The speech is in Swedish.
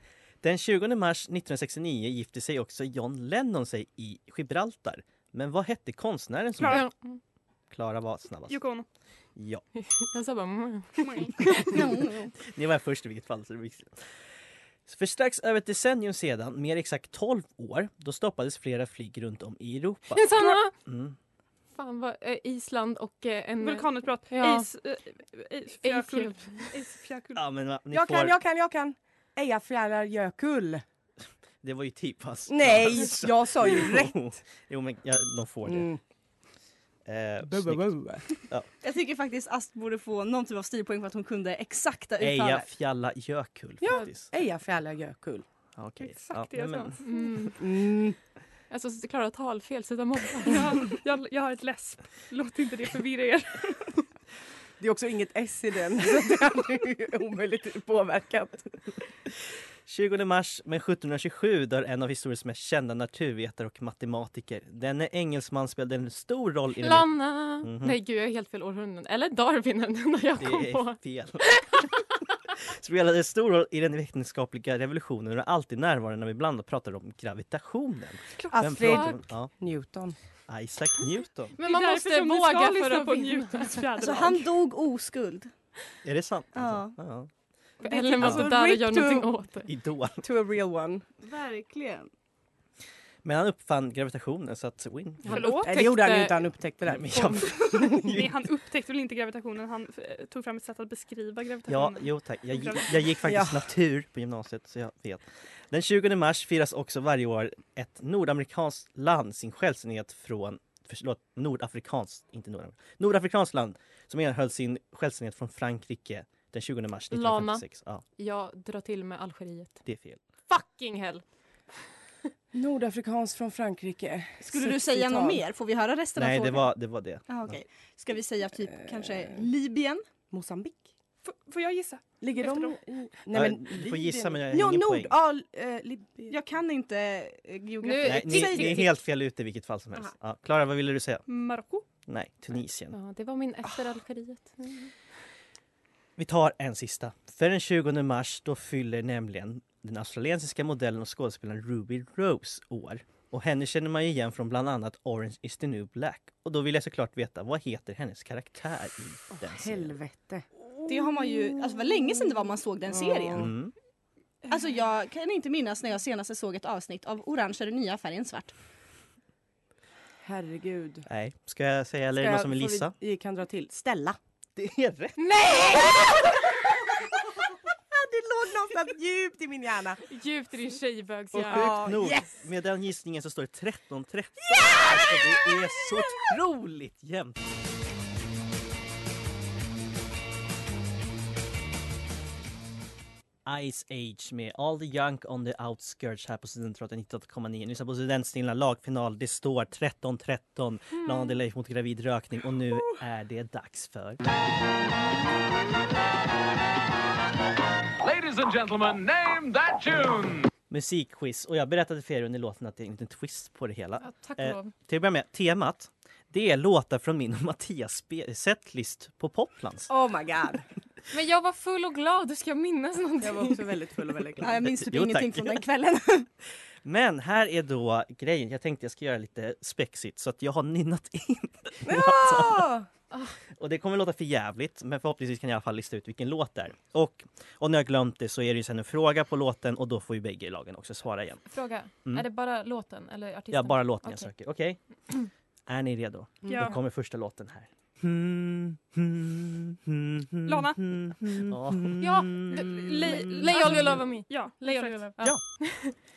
Den 20 mars 1969 gifte sig också John Lennon sig i Gibraltar. Men vad hette konstnären som... Klara. Klara var snabbast. Yoko Ono. Ja, Jag sa bara... mm. ni var först i vilket fall. Så det var viktigt. För strax över ett decennium sedan, mer exakt 12 år, då stoppades flera flyg runt om i Europa. Men Sanna! Mm. Fan, vad, eh, Island och eh, en... Vulkanutbrott. Ja. Is... eh, is- Eiffel. fjärrkull. Is- fjärrkull. Ja, men va, ni Jag får, kan, jag kan, jag kan. Eyjafjallajökull. Det var ju typ pass. Nej, jag sa ju rätt. Jo, men ja, de får det. Mm. Eh, Bu, bu, snyggt. bu. Jag tycker faktiskt Ast borde få någon typ av stilpoäng för att hon kunde exakta uttalet. Eyjafjallajökull faktiskt. Eyjafjallajökull. Ja, okej. Exakt det Ja, jag men- sa. Mm. Mm. Alltså, så Klara talfel, sluta mobba. Jag, jag, jag har ett läsp. Låt inte det förvirra er. Det är också inget S i den, så det hade ju omöjligt påverkat. 20 mars men 1727 dör en av historiens mest kända naturvetare och matematiker. Denne engelsman spelade en stor roll i den... Lana! Mhm. Nej gud, jag är helt fel århundrade. Eller Darwin, när jag Det kom på. är fel. spelade en stor roll i den vetenskapliga revolutionen och är alltid närvarande när vi bland annat pratar om gravitationen. Vem Astrid pratar om- Ja, Newton. Isaac Newton. Men Det man är därför måste som ni ska våga för lyssna att på vinna. Newtons fjärdelag. Alltså han dog oskuld. Är det sant? Ja. Ja, ja. För Ellen var Alltså, inte där och rip gör to- någonting åt det. Idol. To a real one. Verkligen. Men han uppfann gravitationen så att win. Förlåt? Nej, det gjorde han ju inte, han upptäckte det. Men jag- Nej, han upptäckte väl inte gravitationen, han eh, tog fram ett sätt att beskriva Ja, gravitationen. jo tack. Jag, gick- jag gick faktiskt natur på gymnasiet så jag vet. Den 20 mars firas också varje år ett nordamerikanskt land sin självständighet från Förlåt, nordafrikanskt, inte nordafrikanskt, nordafrikanskt land som erhöll sin självständighet från Frankrike den 20 mars Lama. 1956. Ja, Jag drar till med Algeriet. det är fel. Fucking hell! Nordafrikansk från Frankrike. Skulle du säga något mer? Får vi höra resten Nej, av det frågan? var det. Var det. Ah, okej. Ska vi säga typ Eh. kanske Libyen? Mosambik? F- får jag gissa? Ligger Efter de dem. i... Ja, du får gissa men jag har Jo, ingen Nord, poäng. ja, eh, Libyen. Jag kan inte eh, geografi. Nu- Nej, ni, Säg ni är det. helt fel ute i vilket fall som helst. Ja, Klara, vad ville du säga? Marocko? Nej, Tunisien. Ja, det var min Ah, efter Algeriet. Vi tar en sista. För den 20 mars då fyller nämligen den australiensiska modellen och skådespelaren Ruby Rose år. Och henne känner man ju igen från bland annat Orange is the new black. Och då vill jag såklart veta, vad heter hennes karaktär i den serien? Helvete. Det har man ju, alltså det var länge sedan det var man såg den serien. Mm. Alltså jag kan inte minnas när jag senast såg ett avsnitt av Orange är den nya färgen svart. Herregud. Nej, ska jag säga eller är det någon som vill gissa? Eh, Vi, vi kan dra till. Stella. Det är rätt! Det låg någonstans djupt i min hjärna. Djupt i din Och tjejbögshjärna. sjukt nog, med den gissningen så står det 13-13. Alltså, det är så otroligt jämnt! Ice Age med All the Junk on the Outskirts här på Studentradion 98,9. Ni lyssnar på Studentsnilla lagfinal. Det står 13-13. Lana Del Rey mot gravid rökning och nu är det dags för... Ladies and gentlemen, name that tune! musikquiz och jag berättade för er under låten att det är en liten twist på det hela. Ja, tack och lov. Eh, till att börja med, temat det är låtar från min och Mattias spe- setlist på Poplands. Oh my god. Men jag var full och glad, du ska jag minnas någonting. Jag var också väldigt full och väldigt glad. Ja, jag minns typ Jo, ingenting tack. från den kvällen. Men här är då grejen, jag tänkte jag ska göra lite spexigt så att jag har nynnat in Ah! och det kommer låta för jävligt men förhoppningsvis kan jag i alla fall lista ut vilken låt det är. Och om ni har glömt det så är det ju sen en fråga på låten och då får ju bägge lagen också svara igen. Fråga, Mm. är det bara låten eller artisten? Ja, bara låten jag Okej. söker. Okej? Är ni redo? Då Ja. kommer första låten här. Lana. Lana. Ja, Ja, Mm. Le- Lejon, you love me. Ja, Lejon, you exakt. love me. Alltså, Ja,